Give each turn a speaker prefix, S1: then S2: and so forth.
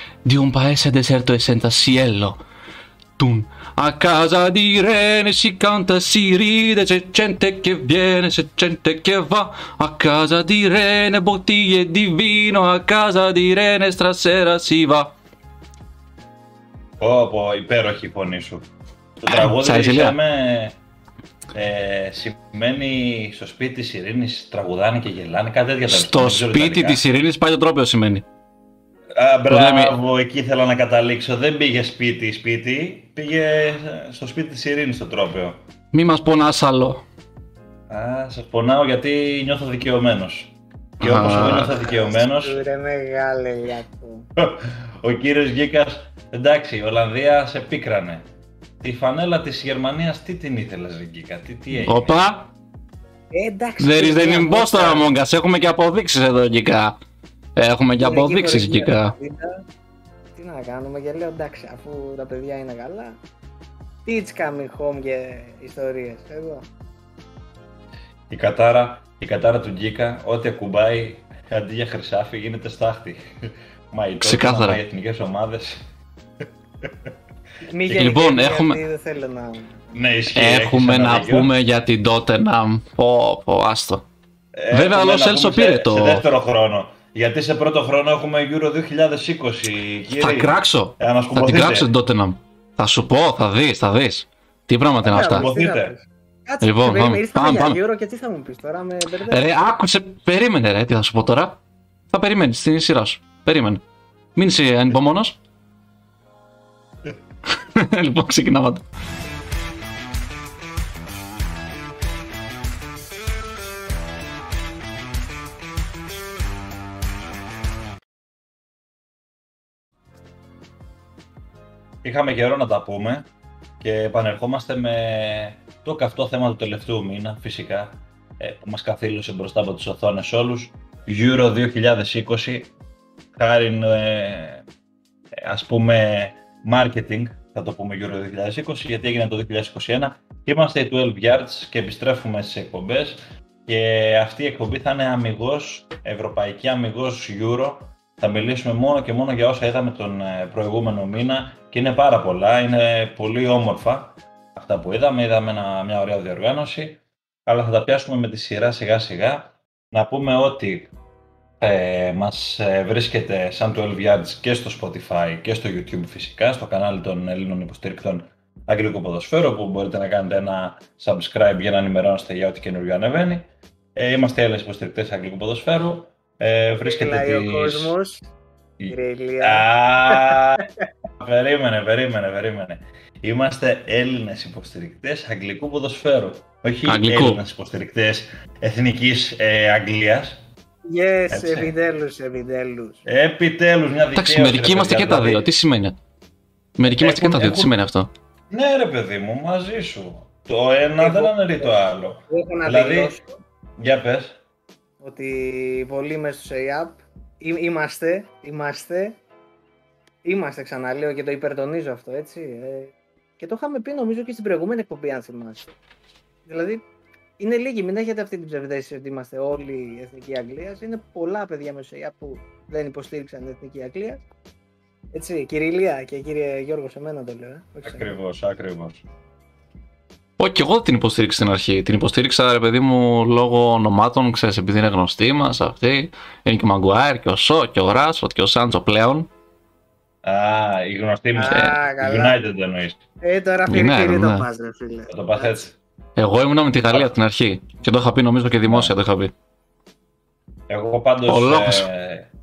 S1: di un paese deserto e senza cielo. Tun. A casa di Rene si canta e si ride, c'è gente che viene, c'è gente che va. A casa di Rene bottiglie di vino, a casa di Rene stasera si va.
S2: Oh, poi, però, υπέροχη φωνή σου. Το τραγούδι
S1: για
S2: μέ... ε, σημαίνει στο σπίτι της Ειρήνης τραγουδάνε και γελάνε, κάτι τέτοια. τέλος
S1: Στο
S2: πάντων, δεν ξέρω
S1: σπίτι
S2: ιταλικά.
S1: της Ειρήνης πάει το τρόπαιο σημαίνει.
S2: Α, μπράβο,
S1: λέμε-
S2: εκεί ήθελα να καταλήξω. Δεν πήγε σπίτι, σπίτι, πήγε στο σπίτι της Ειρήνης το τρόπαιο.
S1: Μη μας πονάς άλλο.
S2: Α, σας πονάω γιατί νιώθω δικαιωμένος. Και όπως
S1: Α.
S2: εγώ νιώθω δικαιωμένος,
S3: Ρε μεγάλε λιάκο.
S2: ο κύριος Γκίκας, εντάξει, η Ολλανδία σε πίκρανε. Τη φανέλα της Γερμανίας τι την ήθελες ρε Γκίκα, τι, τι έγινε;
S1: Οπα,
S3: Ε, εντάξει.
S1: there is
S3: παιδιά,
S1: an imposter
S3: μόστα.
S1: among us. Έχουμε και αποδείξεις εδώ Γκικά. Έχουμε και
S3: Είναι εκεί
S1: αποδείξεις
S3: χωρίς
S1: Γκικά.
S3: μια βίδα. Τι να κάνουμε και λέω εντάξει αφού τα παιδιά είναι καλά. Teach coming home και ιστορίες. Εδώ.
S2: Η κατάρα, η κατάρα του Γκίκα, ό,τι ακουμπάει αντί για χρυσάφι γίνεται στάχτη. Μα οι
S1: Ξεκάθαρα.
S2: Τότtenham, οι εθνικές ομάδες.
S3: Μη
S1: Λοιπόν,
S3: γενικεύεις,
S1: έχουμε-
S3: γιατί Δεν θέλω να...
S2: Ναι, ισχύει.
S1: Έχουμε
S2: έχεις ένα
S1: να
S2: δίκιο.
S1: πούμε για την Tottenham. Πω, πω, άστο.
S2: Έχουμε
S1: Βέβαια, ο
S2: να
S1: Λος Έλσο
S2: πούμε
S1: πήρε
S2: σε,
S1: το-
S2: Σε δεύτερο χρόνο. Γιατί σε πρώτο χρόνο έχουμε Euro 2020, κύριε.
S1: Θα κράξω.
S2: Ε,
S1: Θα την
S2: ανασκουμπωθείτε.
S1: κράξω την Tottenham. Θα σου πω, θα δεις, θα δεις. Τι πράγματα είναι
S3: Ε,
S1: αυτά.
S3: μπράβο, τι να
S2: Μποθείτε.
S3: πεις. Κάτσε,
S1: Λοιπόν,
S3: λοιπόν,
S1: πάμε,
S3: ήρθαμε
S1: πάμε,
S3: για
S1: πάμε.
S3: Euro και τι θα μου πεις τώρα με μπερδεύεις.
S1: Ρε, άκουσε, περίμενε ρε, τι θα σου πω τώρα. Θα περιμένεις στην σειρά σου. Περίμενε. Μην είσαι ανυπομόνος. λοιπόν, ξεκινάμε.
S2: Είχαμε καιρό να τα πούμε και επανερχόμαστε με το καυτό θέμα του τελευταίου μήνα, φυσικά, ε, που μας καθήλωσε μπροστά από τις οθόνες όλους. Euro 2020, χάρη ε, ας πούμε marketing, θα το πούμε Euro 2020, γιατί έγινε το 2021. Είμαστε οι 12 Yards και επιστρέφουμε στις εκπομπές και αυτή η εκπομπή θα είναι αμυγός, ευρωπαϊκή αμυγός Euro. Θα μιλήσουμε μόνο και μόνο για όσα είδαμε τον ε, προηγούμενο μήνα και είναι πάρα πολλά, είναι πολύ όμορφα αυτά που είδαμε, είδαμε ένα- μια ωραία διοργάνωση, αλλά θα τα πιάσουμε με τη σειρά σιγά σιγά. Να πούμε ότι ε, μας ε, βρίσκεται σαν 12 Yards και στο Spotify και στο YouTube φυσικά, στο κανάλι των Ελλήνων υποστηρικτών Αγγλικού Ποδοσφαίρου, που μπορείτε να κάνετε ένα subscribe για να ενημερώνεστε για ό,τι καινούργιο ανεβαίνει. Ε, είμαστε Έλληνες υποστηρικτές Αγγλικού Ποδοσφαίρου. Ε, βρίσκεται
S3: Μιλάει ο
S2: τις-
S3: κόσμος.
S2: η-
S3: Κύριε Ηλία.
S2: Α, περίμενε, περίμενε, περίμενε. Είμαστε Έλληνες υποστηρικτές αγγλικού ποδοσφαίρου. Όχι
S1: Αγγλικού.
S2: Έλληνες υποστηρικτές εθνικής ε, Αγγλίας.
S3: Yes,
S2: Έτσι.
S3: επιτέλους, επιτέλους.
S2: Επιτέλους μια δικαίωση.
S1: Εντάξει, μερικοί
S2: ρε
S1: είμαστε και
S2: παιδιά,
S1: τα δύο.
S2: δηλαδή.
S1: Τι σημαίνει. Μερικοί είμαστε και
S2: Έχουν-
S1: τα δύο. Τι
S2: έχουν-
S1: σημαίνει αυτό;
S2: Ναι ρε παιδί μου, μαζί σου. Το ένα δεν αναιρεί το άλλο.
S3: Έχω να
S2: Δηλαδή-
S3: δηλώσω
S2: Για πες.
S3: ότι πολλοί μέσα στο ΣΕΙΑΠ είμαστε, είμαστε, είμαστε ξαναλέω και το υπερτονίζω αυτό έτσι. ε, και το είχαμε πει νομίζω και στην προηγούμενη εκπομπή αν θυμάσαι. Δηλαδή είναι λίγοι, μην έχετε αυτή την ψευδέστηση ότι είμαστε όλοι η Εθνική Αγγλίας. Είναι πολλά παιδιά μέσα στο ΣΕΙΑΠ που δεν υποστήριξαν την Εθνική Αγγλία. Έτσι, κύριε Ηλία και κύριε Γιώργο, σε μένα το λέω. Ε. όχι σε μένα.
S2: Ακριβώς, ακριβώς.
S1: Όχι, και εγώ δεν την υποστήριξα στην αρχή. Την υποστήριξα, ρε παιδί μου, λόγω ονομάτων, ξέρεις, επειδή είναι γνωστοί μας αυτοί. Είναι και ο Μαγκουάιρ και ο Σο και ο Ράσφοτ και ο Σάντζο πλέον.
S2: Α, η γνωστή μας.
S3: Α, καλά.
S2: United εννοείς.
S3: Ε, τώρα
S1: United,
S3: φίρι το
S1: ναι.
S3: πας ρε φίλε.
S2: Θα το πας έτσι.
S1: Εγώ ήμουνα με τη Γαλλία από την αρχή. Και το είχα πει νομίζω και δημόσια το είχα πει.
S2: Εγώ πάντως
S1: Ο λόγος.
S2: ε,